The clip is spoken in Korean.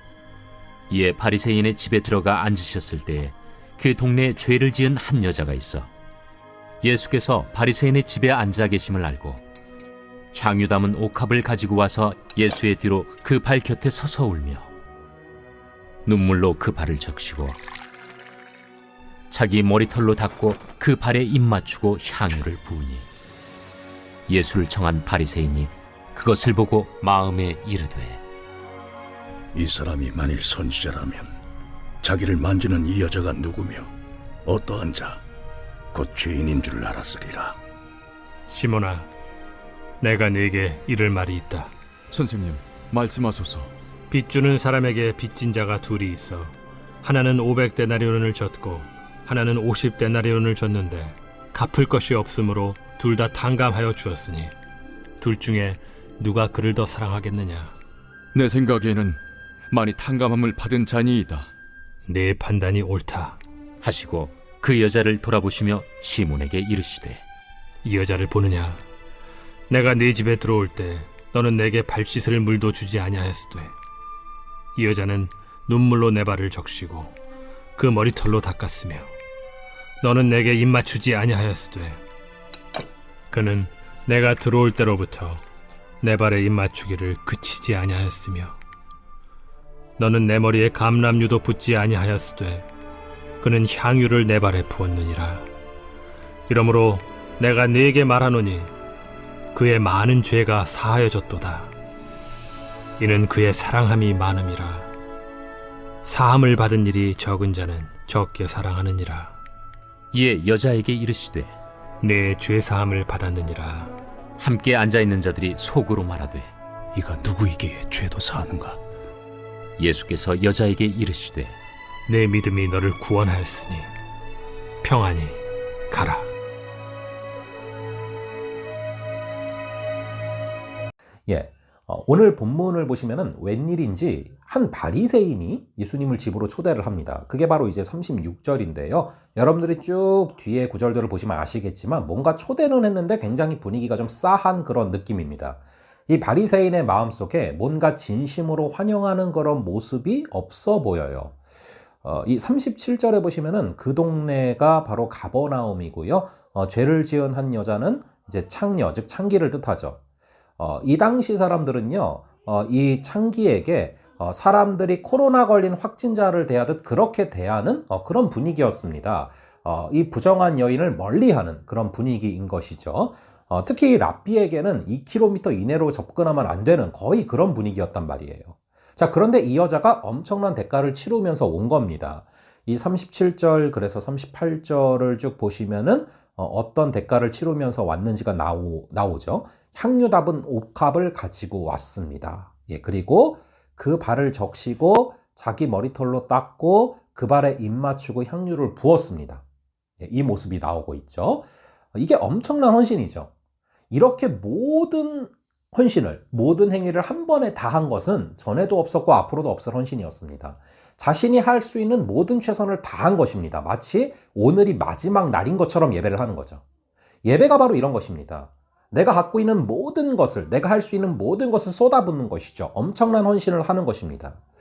이에 바리새인의 집에 들어가 앉으셨을 때에 그 동네에 죄를 지은 한 여자가 있어 예수께서 바리새인의 집에 앉아 계심을 알고 향유 담은 옥합을 가지고 와서 예수의 뒤로 그 발 곁에 서서 울며 눈물로 그 발을 적시고 자기 머리털로 닦고 그 발에 입 맞추고 향유를 부으니 예수를 청한 바리새인이 그것을 보고 마음에 이르되 이 사람이 만일 선지자라면 자기를 만지는 이 여자가 누구며 어떠한 자, 곧 죄인인 줄 알았으리라. 시몬아, 내가 네게 이를 말이 있다. 선생님, 말씀하소서. 빚 주는 사람에게 빚진 자가 둘이 있어 하나는 500데나리온을 졌고 하나는 50데나리온을 졌는데 갚을 것이 없으므로 둘 다 탕감하여 주었으니 둘 중에 누가 그를 더 사랑하겠느냐? 내 생각에는 많이 탕감함을 받은 자니이다. 네 판단이 옳다. 하시고 그 여자를 돌아보시며 시몬에게 이르시되 이 여자를 보느냐? 내가 네 집에 들어올 때 너는 내게 발 씻을 물도 주지 아니하였으되 이 여자는 눈물로 내 발을 적시고 그 머리털로 닦았으며 너는 내게 입 맞추지 아니하였으되 그는 내가 들어올 때로부터 내 발에 입 맞추기를 그치지 아니하였으며 너는 내 머리에 감람유도 붓지 아니하였으되 그는 향유를 내 발에 부었느니라 이러므로 내가 네게 말하노니 그의 많은 죄가 사하여졌도다. 이는 그의 사랑함이 많음이라. 사함을 받은 일이 적은 자는 적게 사랑하느니라. 이에 여자에게 이르시되 내 죄 사함을 받았느니라. 함께 앉아 있는 자들이 속으로 말하되 이가 누구이기에 죄도 사하는가? 예수께서 여자에게 이르시되 내 믿음이 너를 구원하였으니 평안히 가라. 예. 어, 오늘 본문을 보시면은 웬일인지 한 바리새인이 예수님을 집으로 초대를 합니다. 그게 바로 이제 36절인데요. 여러분들이 쭉 뒤에 구절들을 보시면 아시겠지만 뭔가 초대는 했는데 굉장히 분위기가 좀 싸한 그런 느낌입니다. 이 바리새인의 마음속에 뭔가 진심으로 환영하는 그런 모습이 없어 보여요. 어, 이 37절에 보시면은 그 동네가 바로 가버나움이고요. 어, 죄를 지은 한 여자는 이제 창녀, 즉 창기를 뜻하죠. 어, 이 당시 사람들은요, 어, 이 창기에게 어, 사람들이 코로나 걸린 확진자를 대하듯 그렇게 대하는 어, 그런 분위기였습니다. 어, 이 부정한 여인을 멀리하는 그런 분위기인 것이죠. 어, 특히 랍비에게는 2km 이내로 접근하면 안 되는 거의 그런 분위기였단 말이에요. 자, 그런데 이 여자가 엄청난 대가를 치르면서 온 겁니다. 이 37절, 그래서 38절을 쭉 보시면은 어, 어떤 대가를 치르면서 왔는지가 나오, 나오죠. 향유 담은 옥합을 가지고 왔습니다. 예, 그리고 그 발을 적시고 자기 머리털로 닦고 그 발에 입 맞추고 향유를 부었습니다. 예, 이 모습이 나오고 있죠. 이게 엄청난 헌신이죠. 이렇게 모든 헌신을, 모든 행위를 한 번에 다 한 것은 전에도 없었고 앞으로도 없을 헌신이었습니다. 자신이 할 수 있는 모든 최선을 다 한 것입니다. 마치 오늘이 마지막 날인 것처럼 예배를 하는 거죠. 예배가 바로 이런 것입니다. 내가 갖고 있는 모든 것을, 내가 할 수 있는 모든 것을 쏟아붓는 것이죠. 엄청난 헌신을 하는 것입니다.